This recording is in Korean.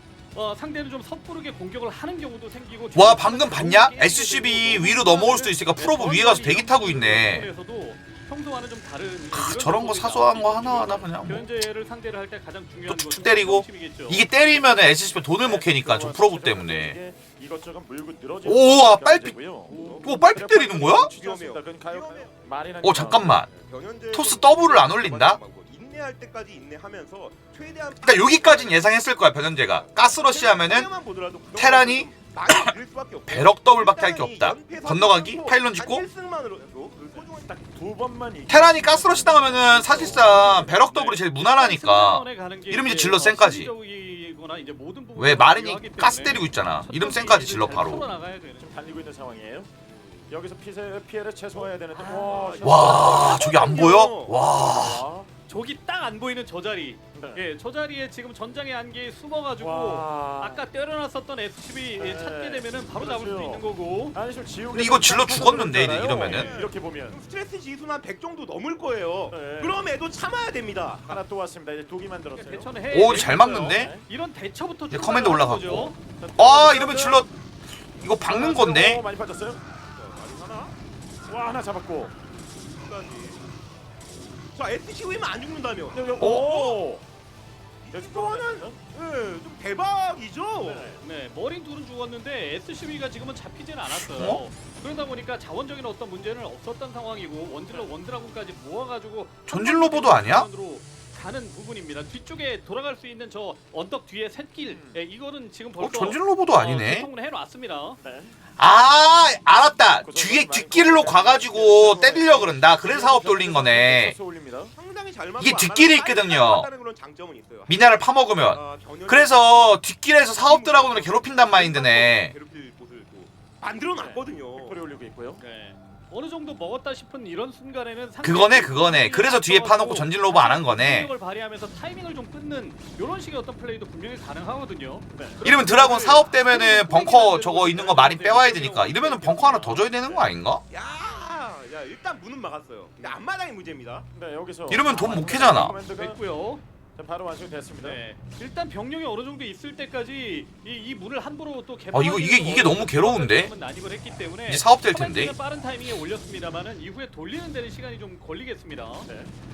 어, 상대는 좀 섣부르게 공격을 하는 경우도 생기고. 와 방금 봤냐? SCB 위로 넘어올 수도 있으니까 프로브 위에 가서 대기 타고 있네. 에서도 평소와는 좀 다른 크, 이런 저런 거 사소한 거 하나하나 그냥 뭐. 변제를 상대를 할 때 가장 중요한 또 것은 툭툭 때리고. 이게 때리면은 SCB 돈을 못 캐니까 저 프로브 때문에. 이것저것 물고 늘어지. 오, 아, 빨피- 오 빨피 때리는 거야? 오 잠깐만. 토스 더블을 안 올린다? 인내할 때까지 인내하면서 최대한 그러니까 여기까진 예상했을 거야 변현재가. 가스러시 하면은 그동안 테란이. 배럭 더블밖에 할 게 없다. 건너가기, 파일런 짓고. 테란이 가스러시 당하면은 사실상 배럭 더블이 제일 무난하니까. 이러면 이제 질럿 쌩까지. 왜 마린이 가스 때리고 있잖아. 이름 쌩까지 질러 바로. 여기서 피해 피해를 최소화해야 되는데. 와, 와 저기 안 보여? 와. 와. 저기 딱 안 보이는 저 자리. 네. 예, 저 자리에 지금 전장의 안개에 숨어가지고 와. 아까 때려놨었던 SCB 네. 찾게 되면은 바로 잡을 수 그렇죠. 있는 거고. 근데 이거 질러 죽었는데, 이러면은. 이렇게 보면 좀 스트레스 지수는 한100 정도 넘을 거예요. 네. 그럼에도 참아야 됩니다. 하나 또 왔습니다. 이제 독이 만들었어요. 대처는 해. 오 잘 막는데? 이런 대처부터 이제 커맨드 올라갔고. 거죠. 아 이러면 질럿 이거 박는 건데. 오, 많이 빠졌어요. 와 하나 잡았고. 자, SCV면 안 죽는다며. 오. 이거는 예, 좀 대박이죠. 네. 네, 머린 둘은 죽었는데 SCB가 지금은 잡히진 않았어요. 어? 그러다 보니까 자원적인 어떤 문제는 없었던 상황이고 원질러 원드라군까지 모아가지고 전진 로봇도 아니야? 으로 가는 부분입니다. 뒤쪽에 돌아갈 수 있는 저 언덕 뒤에 샛길, 음. 예, 이거는 지금 어 벌써 전진 로봇도 아니네. 개통을 해놨습니다. 네. 아 알았다. 뒤에 뒷길로 가가지고 때리려 그런다. 그래서 사업 돌린 거네. 이게 안 뒷길이 있거든요. 미나를 파먹으면. 아, 그래서 뒷길에서 사업들하고는 괴롭힌단 마인드네. 괴롭힐 곳을 또 만들어 놨거든요. 빅토리 올리고 있고요. 네. 어느 정도 먹었다 싶은 이런 순간에는 그거네 그거네. 그래서 뒤에 파놓고 전진 로봇 안한 거네. 공격을 발휘하면서 타이밍을 좀 끊는 이런 식의 어떤 플레이도 분명히 가능하거든요. 네. 이러면 드라곤 사업 되면은 벙커 저거 있는 거 마린 빼와야 되니까. 이러면은 벙커 하나 더 줘야 되는 거 아닌가? 야, 야 일단 문은 막았어요. 근데 앞마당이 문제입니다. 네 여기서 이러면 돈 못 캐잖아. 됐고요. 자, 바로 완성됐습니다. 네. 일단 병력이 어느 정도 있을 때까지 이, 이 문을 함부로 또 개발. 어, 이거- 이게- 이게 너무 괴로운데? 난입을 했기 때문에 이제 사업 될 텐데. 커맨드는 빠른 타이밍에 올렸습니다만은 이후에 돌리는 데는 시간이 좀 걸리겠습니다. 네.